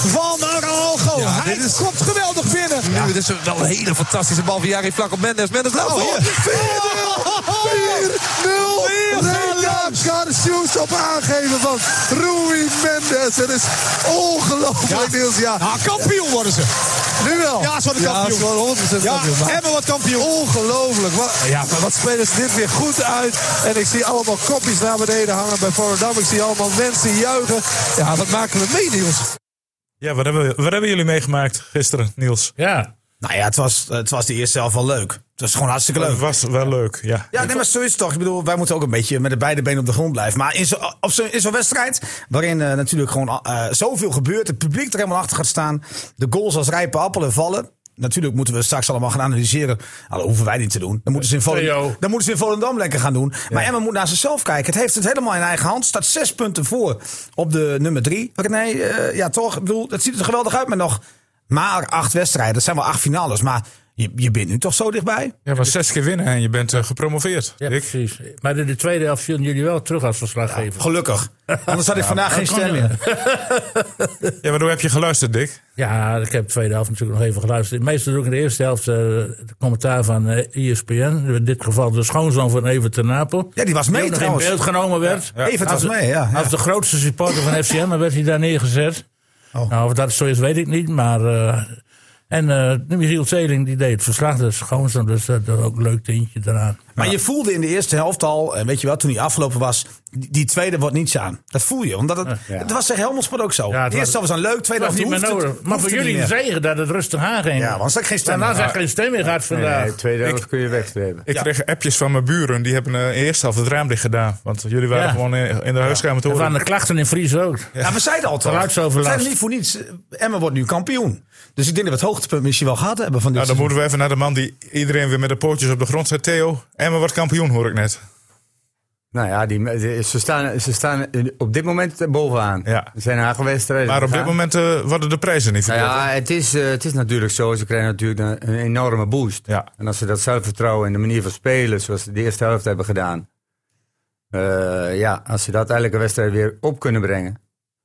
van Araujo. Hij dit is- komt geweldig binnen. Nu, dit is wel een hele fantastische bal van Jari Vlak op Mendes. Mendes laat Oh, voor. hier. Weer Reda geluk. Garcius op aangeven van Rui Mendes. Het is ongelooflijk, Niels. Ja, Ja, kampioen worden ze. nu wel. Ja, ze worden Ja, kampioen. ze worden 100% Ja, kampioen. Maar Emmen wordt kampioen. Ongelooflijk. Wat, ja, maar wat spelen ze dit weer goed uit. En ik zie allemaal kopjes naar beneden hangen bij Volendam. Ik zie allemaal mensen juichen. Ja, wat maken we mee, Niels? Ja, wat hebben, wat hebben jullie meegemaakt gisteren, Niels? Ja. Nou ja, het was, het was de eerste helft wel leuk. Het was gewoon hartstikke leuk. Het was wel leuk, ja. Ja, nee, maar zo is het toch. Ik bedoel, wij moeten ook een beetje met de beide benen op de grond blijven. Maar in zo'n op zo'n- in zo'n wedstrijd, waarin eh, natuurlijk gewoon eh, zoveel gebeurt, het publiek er helemaal achter gaat staan, de goals als rijpe appelen vallen. Natuurlijk moeten we straks allemaal gaan analyseren. Nou, dat hoeven wij niet te doen. Dan moeten ze in Volendam, Theo. dan moeten ze in Volendam lekker gaan doen. Maar Emma moet naar zichzelf kijken. Het heeft het helemaal in eigen hand. Staat zes punten voor op de nummer drie. Nee, eh, ja toch. Ik bedoel, het ziet er geweldig uit met nog maar acht wedstrijden. Dat zijn wel acht finales. Maar je, je bent nu toch zo dichtbij? Ja, maar zes keer winnen en je bent eh, gepromoveerd. Ja, Dick. precies. Maar in de tweede helft zullen jullie wel terug als verslaggever. Gelukkig. Anders had ik vandaag geen stem meer. Ja, maar hoe heb je geluisterd, Dick? Ja, ik heb de tweede helft natuurlijk nog even geluisterd. Meestal ook in de eerste helft eh het commentaar van eh ESPN. In dit geval de schoonzoon van Evert ten Napel. Ja, die was Die mee ook nog in trouwens. beeld genomen werd. Evert was Als- mee, ja. ja. Als de grootste supporter van FCM, dan werd hij daar neergezet. Oh. Nou, of dat zo is, weet ik niet. Maar, eh, en eh Michiel Zeling die deed het verslag, dus schoonzoon. Dus dat dat ook een leuk tintje eraan. Maar je voelde in de eerste helft al, en weet je wel, toen hij afgelopen was, die, die tweede wordt niets aan. Dat voel je, want dat, het, het was tegen Helmelsport ook zo. Ja, het de eerste was- helft was dan leuk, tweede Dat was helft niet meer hoeft het- nodig. maar hoeft voor het jullie een niet meer. zegen dat het rustig aanging. Ja, want anders had ik geen stem. Daarna meer. Ah, zag ik geen stem meer gehad Nee, vandaag. nee, Eh, tweede helft kun je wegstrepen. Ik kreeg appjes van mijn buren. Die hebben eh, in de eerste helft het raam dicht gedaan. Want jullie waren Ja. gewoon in, in de huiskamer te Er horen. waren de klachten in Fries ook. Ja, we zeiden al toch. We Geluidsoverlast. zeiden niet voor niets. eh, Emma wordt nu kampioen. Dus ik denk dat we het hoogtepunt misschien wel gehad hebben van dit Nou, dan seizoen. moeten we even naar de man die iedereen weer met de pootjes op de grond zet. Theo, Emma wordt kampioen, hoor ik net. Nou ja, die, me- die- ze, staan, ze staan op dit moment bovenaan. Ja. Er zijn eigen wedstrijden. Maar op dit gegaan. moment eh, worden de prijzen niet Nou verdeeld. ja, het is, eh, het is natuurlijk zo. Ze krijgen natuurlijk een, een enorme boost. Ja. En als ze dat zelfvertrouwen en de manier van spelen, zoals ze de eerste helft hebben gedaan. eh, ja, als ze dat elke wedstrijd weer op kunnen brengen.